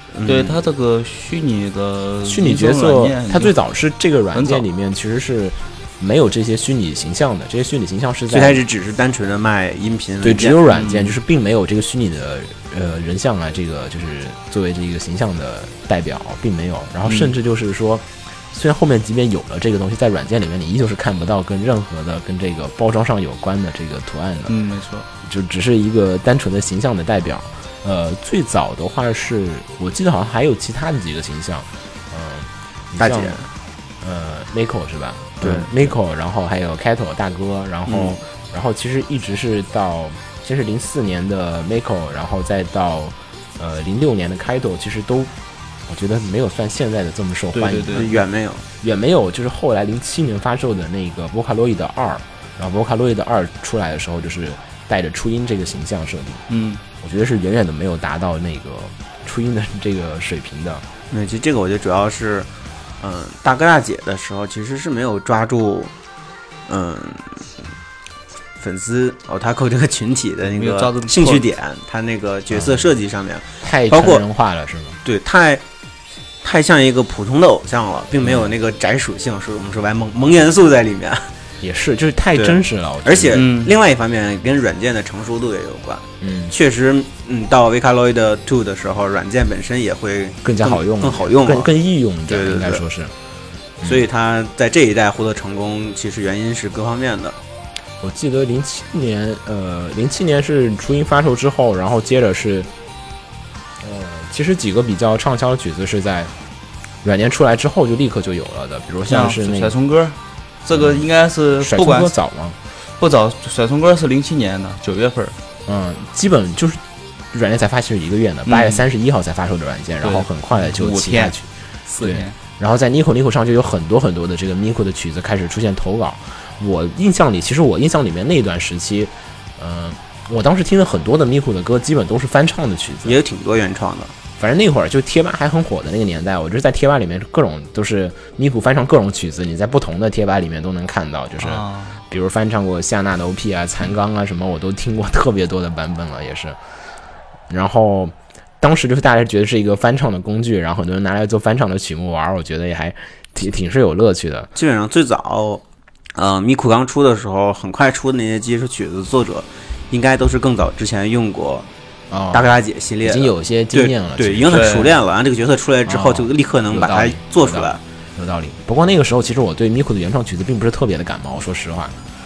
嗯对他这个虚拟的虚拟嗯移角动色软件，它已最经早是这个软很早件里面其实是没有这些虚拟形象的，这些虚拟形象是最开在始只是单纯的卖音频文对件，只有软件，嗯就是并没有这个虚拟的呃人像啊，这个就是作为这个形象的代表，并没有。然后嗯甚至就是说，虽然后面即便有了这个东西，在软件里面你依旧是看不到跟任何的跟这个包装上有关的这个图案的，嗯，没错，就只是一个单纯的形象的代表。呃，最早的话是我记得好像还有其他的几个形象，嗯、你大姐像呃 Miko 是吧？对嗯，Miko，然后还有 Kato 大哥，然后、嗯然后其实一直是到先是零四年的 Miko，然后再到呃零六年的 Kato，其实都我觉得没有算现在的这么受欢迎，对对远没有，也没有就是后来零七年发售的那个 Vocaloid 二，然后 Vocaloid 二出来的时候就是带着初音这个形象设定，嗯，我觉得是远远的没有达到那个初音的这个水平的，那其实这个我觉得主要是，嗯、大哥大姐的时候其实是没有抓住，嗯、粉丝 otaku 这个群体的那没有抓住个兴趣点，他那个角色设计上面，太包成括人化了是吗？对，太太像一个普通的偶像了，并没嗯有那个宅属性，是我们说白萌萌元素在里面。也是，就是太对真实了，我觉得而且嗯另外一方面跟软件的成熟度也有关，嗯确实，嗯，到 Vocaloid Two 的时候，软件本身也会更加好用了更好用了更更易用一点，对对对应该说是。嗯所以他在这一代获得成功，其实原因是各方面的。我记得零七年，呃，零七年是初音发售之后，然后接着是，呃，其实几个比较畅销的曲子是在软件出来之后就立刻就有了的，比如像是那甩个嗯葱歌，这个应该是甩不葱管歌早嘛，不早，甩葱歌是零七年的九月份儿，嗯，基本就是软件才发售一个月呢，嗯八月三十一号才发售的软件，然后很快就五起下天去。四对天，然后在 Nico Nico 上就有很多很多的这个 Nico 的曲子开始出现投稿。我印象里，其实我印象里面那段时期，嗯、我当时听了很多的 Nico 的歌，基本都是翻唱的曲子。也有挺多原创的。反正那会儿就贴吧还很火的那个年代，我就是在贴吧里面各种都是 Nico 翻唱各种曲子，你在不同的贴吧里面都能看到，就是啊， 比如翻唱过夏娜的 OP 啊、残钢啊什么，我都听过特别多的版本了，也是。然后当时就是大家觉得是一个翻唱的工具，然后很多人拿来做翻唱的曲目玩儿，我觉得也还挺挺是有乐趣的。基本上最早，呃，咪库刚出的时候，很快出的那些技术曲子，作者应该都是更早之前用过啊、大哥大姐系列已的，经有些经对验了，哦对，已其实经很对熟练了。然后这个角色出来之后，哦就立刻能把有道它理做出来。有道理。不过那个时候其实我对 Miku 的原创曲子并不是特别的感冒，说实话。